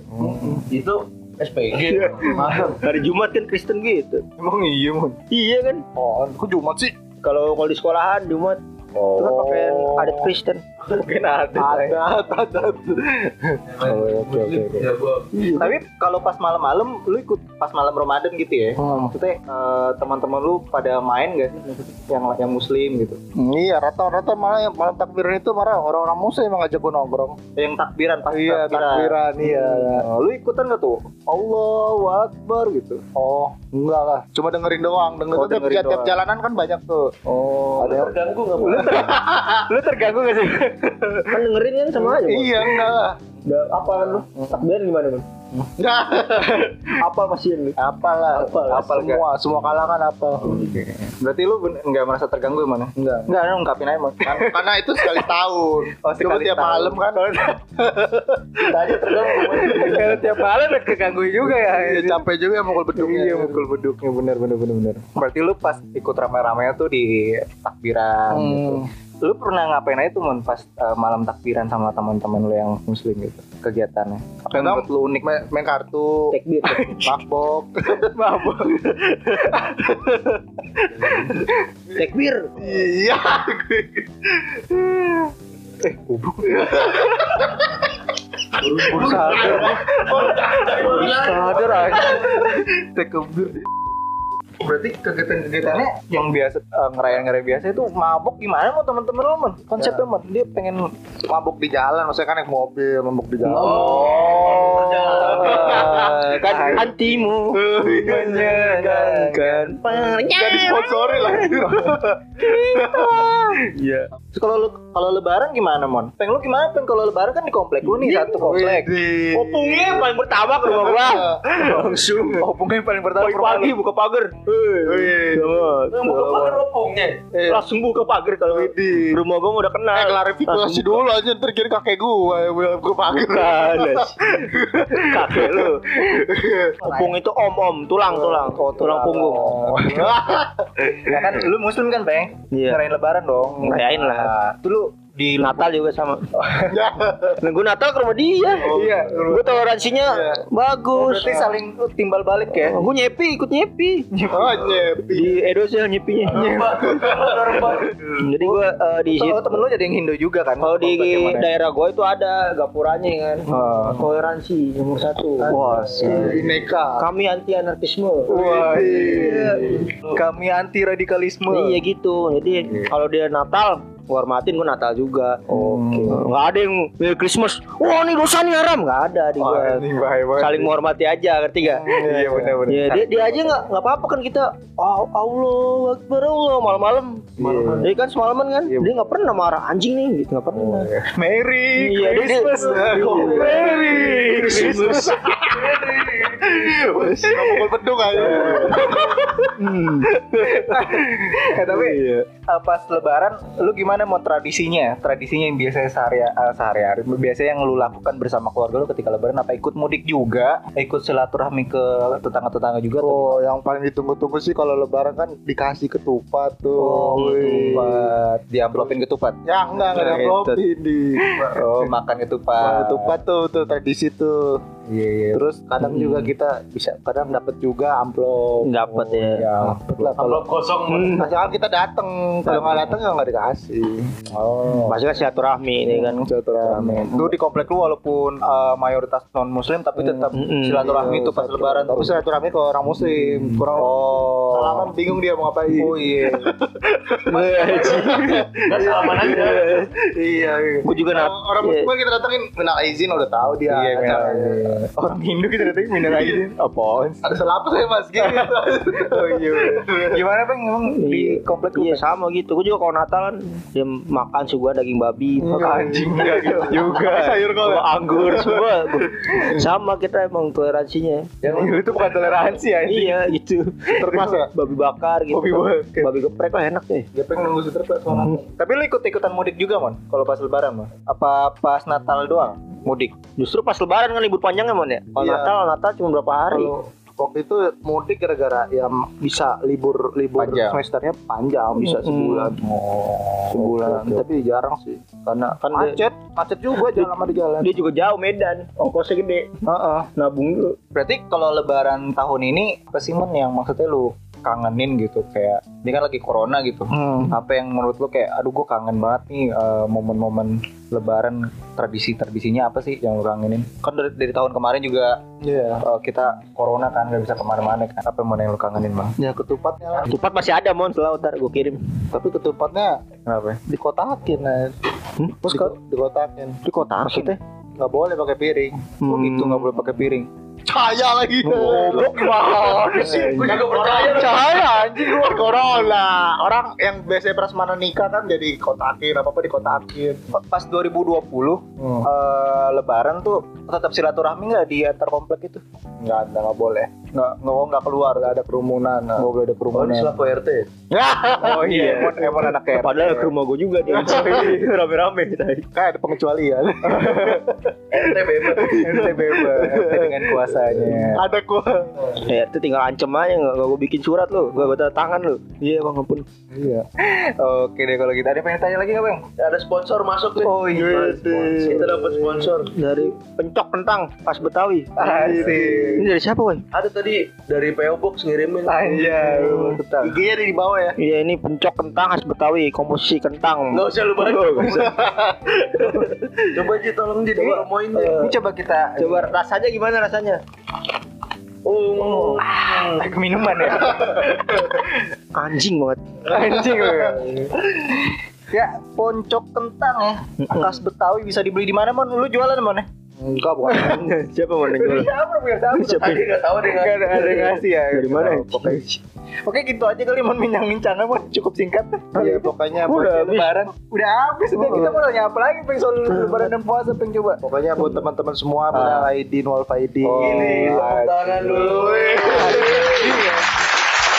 Itu SPG. Mahal. Iya. Hari Jumat kan Kristen gitu. Emang iya, Mun. Iya kan? Oh, kok Jumat sih? Kalau kalau di sekolahan Jumat itu kan pakai adat Kristen. Mungkin ada. Ada, eh. Oh, oke, oke, oke. Ya gua Iya. Tapi Iya. kalau pas malam-malam lu ikut pas malam Ramadan gitu ya. Oh. Maksudnya eh, teman-teman lu pada main gak sih Maksudnya yang yang muslim gitu. Iya, rata-rata malah yang malam takbiran itu malah orang-orang musuh yang ngajak gue nongkrong. Yang takbiran pas Iya, takbiran, iya. Oh, lu ikutan gak tuh? Allahu Akbar gitu. Oh, enggak lah. Cuma dengerin doang. Dengerin Oh, tiap, dengerin tiap, tiap doang. jalanan kan banyak tuh. Oh. Ada yang- terganggu enggak boleh. Lu terganggu gak sih? Kan dengerin kan sama aja. Bang. Iya, enggak lah. Udah apa kan lu? Takbiran gimana kan? Nah, Apa pasien lu? apalah, Apal, apal apal semua, semua kalangan apal. Berarti lu ben- nggak merasa terganggu mana? Enggak. Enggak, lu ungkapin aja Mon. Kan, karena itu sekali tahun. Oh, Cuma sekali tiap tahun. malam kan. Kita aja Kalau tiap malam udah keganggu juga ya. Iya, capek juga ya mukul bedungnya. Iya mukul beduknya bener bener bener bener. Berarti lu pas ikut rame-rame tuh di takbiran Hmm. gitu. Lu pernah ngapain aja tuh mon pas eh, malam takbiran sama teman-teman lu yang muslim gitu kegiatannya? Apa yang Kadang menurut lu unik? Main, main kartu, Takbir. mabok. Mabok. Takbir. Iya. Eh, kubuk. Urus-urus Sadar. Sadar aja. Tekebir. Berarti kegiatan-kegiatannya yang biasa eh, ngerayain-ngerayain biasa itu mabok gimana mau teman-teman lu mon? Konsepnya mon dia pengen mabuk di jalan, maksudnya kan naik mobil, mabuk di jalan. Oh, Kan antimu iya, menyenangkan. Gak disponsori lah. Gitu. Iya. Terus kalau lu kalau lebaran gimana, Mon? Peng lu gimana, Peng? Kalau lebaran kan di komplek lu nih, satu komplek. Widih. Opungnya yang paling pertama ke rumah gua. Langsung. Opungnya Oh, yang paling pertama Iya. Pagi pagi buka pagar. Iya. Widih. Yang buka pagar opungnya. Langsung buka pagar kalau Widih. rumah gua udah kenal. Eh, klarifikasi dulu aja ntar kira kakek gua yang bilang gua pager. Bukan. Kakek lu. Opung itu om-om, tulang, tulang, ya? Oh, tulang punggung. Ya kan lu muslim kan, Peng? Iya. Ngerayain lebaran dong. Ngerayain lah. Nah, Itu lu Di Natal juga sama. Nunggu Natal ke rumah dia. Iya, Ya, Gue toleransinya bagus. berarti saling timbal balik ya. Gue nyepi, ikut nyepi. Oh, nyepi. Di Edo sih nyepinya. Jadi gue di Tuh, situ. temen lu jadi yang Hindu juga kan? Kalau di Komplek yang mana? daerah gue itu ada gapuranya kan. Oh. Toleransi nomor satu. Wah, sih. Bineka. Kami anti anarkisme. Wah, iya. kami anti radikalisme. Iya gitu. Jadi kalau dia Natal, gua hormatin gue Natal juga. Oke. Nggak ada yang Merry Christmas. Wah ini dosa nih haram. Nggak ada di Wah, gua. ini bahaya banget. Saling menghormati aja, ngerti gak? Iya benar-benar. Ya, dia, dia aja nggak nggak apa-apa kan kita oh, Allah Akbar Allah malam-malam. Dia kan semalaman kan Iya. Oh. dia nggak pernah marah anjing nih gitu nggak pernah. Merry Iya, dia- Christmas. dia- Oh, Merry Christmas. Nggak Mukul bedung aja. Iya. Hmm. Eh, tapi Iya. eh, pas lebaran lu gimana mau tradisinya? Tradisinya yang biasanya sehari eh, sehari-hari biasanya yang lu lakukan bersama keluarga lu ketika lebaran apa ikut mudik juga? Ikut silaturahmi ke tetangga-tetangga juga atau Oh, yang paling ditunggu-tunggu sih kalau lebaran kan dikasih ketupat tuh. Oh, Wih. ketupat, diamplopin ketupat. Ya enggak enggak ada Nah, kopi di. Oh, makan ketupat. Ketupat tuh tuh tradisi tuh. Iya, iya. Terus kadang Hmm. juga kita bisa kadang dapat juga amplop. Oh, iya, Dapat ya. Ya, Dapet lah kalau Kalau kosong Hmm. Asalkan kita datang, kalau nggak datang ya nggak dikasih. Oh. Pasti kan silaturahmi ini Iya kan. Iya, Silaturahmi. Tuh di komplek lu walaupun uh, eh, mayoritas non muslim tapi tetap Mm-mm. silaturahmi Iya, tuh pas lebaran Tapi tuh. silaturahmi ke orang muslim, kurang Oh. salaman bingung dia mau ngapain. Oh iya. Iya. Nggak salaman aja iya. iya. Gue juga nat. Orang orang Iya. muslim kita datengin minal izin udah tahu dia. Iya, minal acaranya. Orang Hindu kita datang minum aja. Apaan? Ada salah apa saya mas gitu. Oh iya. Gimana bang? Emang di Iya. komplek lu? Iya sama gitu. Gue juga kalau Natal kan dia makan suguhan daging babi, Bang? Anjing enggak gitu juga. Sayur kol. sama anggur semua. Gua- Sama kita emang toleransinya. Yang Iya, itu bukan toleransi ya. Iya gitu. Terpas ya? Babi bakar gitu. Babi bakar. Babi geprek lah enak deh. Dia pengen nunggu seterusnya Tapi lu ikut ikutan mudik juga mon? Kalau pas lebaran mon? Apa pas Natal doang? Mudik. Justru pas lebaran kan libur panjang ya mon ya. Kalau Iya. Natal Natal cuma berapa hari. Kalau waktu itu mudik gara-gara ya bisa libur libur Panjang. semesternya panjang bisa Mm-mm. sebulan Oh. sebulan tapi jarang sih karena Kan dia- macet macet juga jalan lama di jalan Dia juga jauh Medan. Ongkosnya gede. Heeh. Nabung dulu. Berarti kalau lebaran tahun ini apa sih mon yang maksudnya lu kangenin gitu kayak ini kan lagi corona gitu. Hmm. Apa yang menurut lu kayak aduh gue kangen banget nih eh, momen-momen lebaran tradisi-tradisinya apa sih yang lu kangenin? Kan dari, dari tahun kemarin juga Iya. eh, kita corona kan nggak bisa kemana-mana kan. Apa yang mana yang lu kangenin bang? Ya ketupatnya lah. Ketupat masih ada mon selalu ntar gue kirim. Tapi ketupatnya Kenapa? ya? dikotakin lah. Hmm? Terus Di- dikotakin. Di kota maksudnya? Nggak boleh pakai piring. Oh gitu nggak boleh pakai piring. Cahaya lagi. Goblok banget sih. Gue juga percaya. Cahaya anjing gua corona. Orang yang biasanya prasmanan nikah kan jadi kotakin apa-apa dikotakin. Pas 2020 Hmm. eh, lebaran tuh tetap silaturahmi nggak di antar komplek itu? Enggak ada, enggak boleh. Nggak nggak oh, nggak keluar, nggak ada kerumunan, nggak boleh ada Oh, kerumunan. ini selaku ya? RT. Oh iya, Iya. emang, emang anak RT. Padahal ke rumah gue juga dia. Rame-rame tadi. Kayak ada pengecualian. RT bebas. RT bebas, RT dengan kuasanya. ada gua. Ya itu tinggal ancam aja nggak nggak gue bikin surat lu, gue tanda tangan lu. Iya bang ampun. Iya. Oke deh kalau gitu. Ada yang pengen tanya lagi nggak bang? Ada sponsor masuk nih. Oh iya. Kita dapat sponsor. Dari pencok kentang khas Betawi. Asik. Ini dari siapa woi? Ada tadi dari PO Box ngirimin. Ah, Anjay. Tetap. IG-nya ada di bawah ya. Iya ini pencok kentang khas Betawi, komposisi kentang. Nggak usah lu baca. Coba aja tolong di Ini, promoin eh, deh. ini coba kita Coba rasanya gimana rasanya? Oh, Ah, minuman ya. Anjing banget. Anjing lu. Ya, poncok kentang ya. Khas Betawi bisa dibeli di mana, Mon? Lu jualan, Mon? ya? Enggak bukan. siapa mau nanya Siapa, Mon? Siapa? Siapa? dia nggak tahu dia nggak. Gak ada ada yang ngasih ya. Dari mana? Oh, pokoknya- Oke, gitu aja kali Mon bincang-bincangnya, Mon. Cukup singkat. Iya, pokoknya Udah buat- habis. Lebaran. Udah habis. Udah kita mau nanya apa lagi pengen soal lebaran dan puasa pengen coba. Pokoknya buat teman-teman semua Ah. minal aidin wal faidin. Oh, Ini tepuk tangan dulu.